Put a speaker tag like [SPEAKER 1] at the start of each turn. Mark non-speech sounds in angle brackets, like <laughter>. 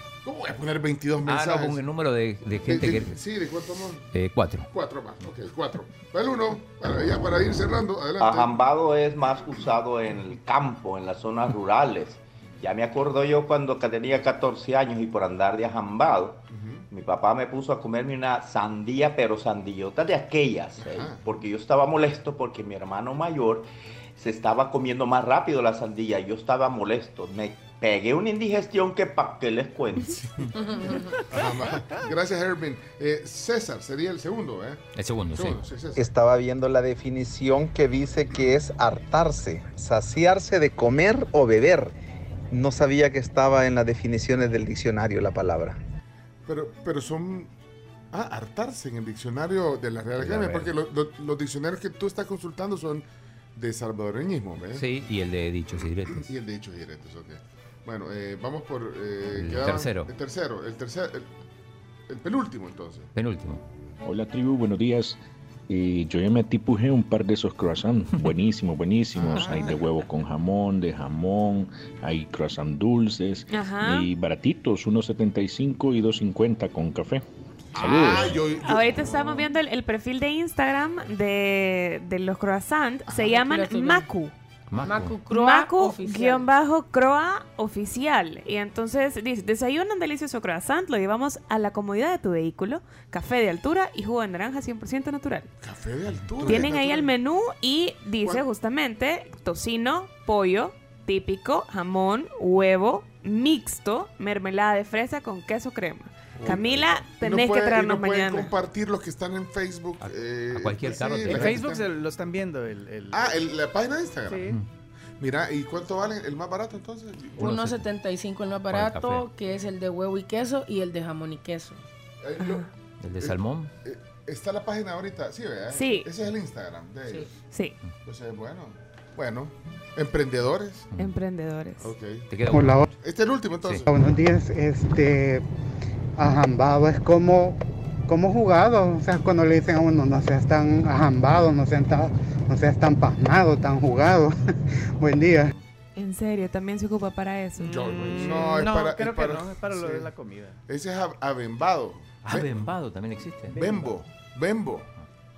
[SPEAKER 1] ¿Cómo voy a poner 22
[SPEAKER 2] Ah,
[SPEAKER 1] mensajes?
[SPEAKER 2] no, con el número de, de gente
[SPEAKER 1] De- de-
[SPEAKER 2] que...
[SPEAKER 1] Sí, ¿de cuánto más?
[SPEAKER 2] Eh, cuatro.
[SPEAKER 1] Cuatro más, ok, cuatro. Para el uno, para, ya para ir cerrando, adelante.
[SPEAKER 3] Ajambado es más usado en el campo, en las zonas rurales. Ya me acuerdo yo cuando ca- tenía 14 años y por andar de ajambado, mi papá me puso a comerme una sandía, pero sandillota de aquellas, ¿eh? porque yo estaba molesto porque mi hermano mayor se estaba comiendo más rápido la sandía, yo estaba molesto, me pegué una indigestión que pa' qué les cuento.
[SPEAKER 1] Ajambado. Gracias, Ervin. Eh, César sería el segundo, ¿eh?
[SPEAKER 2] El segundo, sí.
[SPEAKER 1] sí, César.
[SPEAKER 4] Estaba viendo la definición que dice que es hartarse, saciarse de comer o beber. No sabía que estaba en las definiciones del diccionario la palabra.
[SPEAKER 1] Pero, pero son. Ah, hartarse en el diccionario de la Real
[SPEAKER 2] Ya
[SPEAKER 1] Academia,
[SPEAKER 2] ves.
[SPEAKER 1] porque lo- lo- los diccionarios que tú estás consultando son de salvadoreñismo, ¿ves?
[SPEAKER 2] Sí, y el de dichos y directos.
[SPEAKER 1] ¿eh? Y el de hechos directos, ok. Bueno, eh, vamos por. eh,
[SPEAKER 2] El
[SPEAKER 1] quedaban-
[SPEAKER 2] tercero.
[SPEAKER 1] El tercero, el tercero. El, el penúltimo, entonces.
[SPEAKER 2] Penúltimo.
[SPEAKER 5] Hola tribu, buenos días. Eh, yo ya me atipujé un par de
[SPEAKER 6] <laughs>
[SPEAKER 5] esos croissants, buenísimos, buenísimos. Hay de huevo con jamón, de jamón, hay croissants dulces
[SPEAKER 7] Ajá.
[SPEAKER 5] y baratitos, 1.75 y 2.50 con café. Saludos.
[SPEAKER 1] Ah, yo,
[SPEAKER 7] Ahorita estamos viendo el, el perfil de Instagram de, de los croissants. Se
[SPEAKER 8] aquí lo
[SPEAKER 7] llaman
[SPEAKER 8] estoy viendo.
[SPEAKER 7] Maku.
[SPEAKER 8] Macu Croa Oficial.
[SPEAKER 7] Macu-croa oficial. Y entonces dice, desayuno un delicioso croissant, lo llevamos a la comodidad de tu vehículo, café de altura y jugo de naranja 100% natural.
[SPEAKER 1] Café de altura.
[SPEAKER 7] Tienen ahí el
[SPEAKER 1] Natural.
[SPEAKER 7] menú y dice justamente tocino, pollo, típico, jamón, huevo, mixto, mermelada de fresa con queso crema. Camila,
[SPEAKER 1] Y no
[SPEAKER 7] tenés
[SPEAKER 1] puede- y
[SPEAKER 7] que traernos
[SPEAKER 1] no pueden
[SPEAKER 7] mañana.
[SPEAKER 1] compartir los que están en Facebook. eh,
[SPEAKER 2] a cualquier carro
[SPEAKER 1] la
[SPEAKER 2] te
[SPEAKER 9] En
[SPEAKER 1] gente
[SPEAKER 9] Facebook
[SPEAKER 1] está-
[SPEAKER 9] se lo están viendo. El, el-
[SPEAKER 1] Ah, el- la página de Instagram. Mm.
[SPEAKER 9] Sí.
[SPEAKER 1] Mira, ¿y cuánto vale el más barato entonces?
[SPEAKER 8] 1.75 el más barato,
[SPEAKER 2] café.
[SPEAKER 8] que es el de huevo y queso y el de jamón y queso.
[SPEAKER 1] Eh, lo-
[SPEAKER 2] El de salmón.
[SPEAKER 1] eh, está la página ahorita, sí, ¿verdad?
[SPEAKER 8] Sí.
[SPEAKER 1] Ese es el Instagram de ellos.
[SPEAKER 7] Sí.
[SPEAKER 1] Entonces, bueno, bueno, emprendedores.
[SPEAKER 7] Emprendedores.
[SPEAKER 1] Ok.
[SPEAKER 2] Te
[SPEAKER 1] queda
[SPEAKER 10] Hola.
[SPEAKER 1] Este es el último entonces.
[SPEAKER 10] Buenos días, este ajambado es como como jugado, o sea, cuando le dicen a uno no seas tan ajambado, no seas tan, no seas tan pasmado, tan jugado. <laughs> Buen día.
[SPEAKER 7] En serio, también se ocupa para eso.
[SPEAKER 1] No, es para,
[SPEAKER 9] creo
[SPEAKER 1] es
[SPEAKER 9] que
[SPEAKER 1] para,
[SPEAKER 9] no, es para lo
[SPEAKER 1] sí.
[SPEAKER 9] de la comida.
[SPEAKER 1] Ese es ab- abembado.
[SPEAKER 2] Abembado Ah, también existe.
[SPEAKER 1] Bembo. Bembo.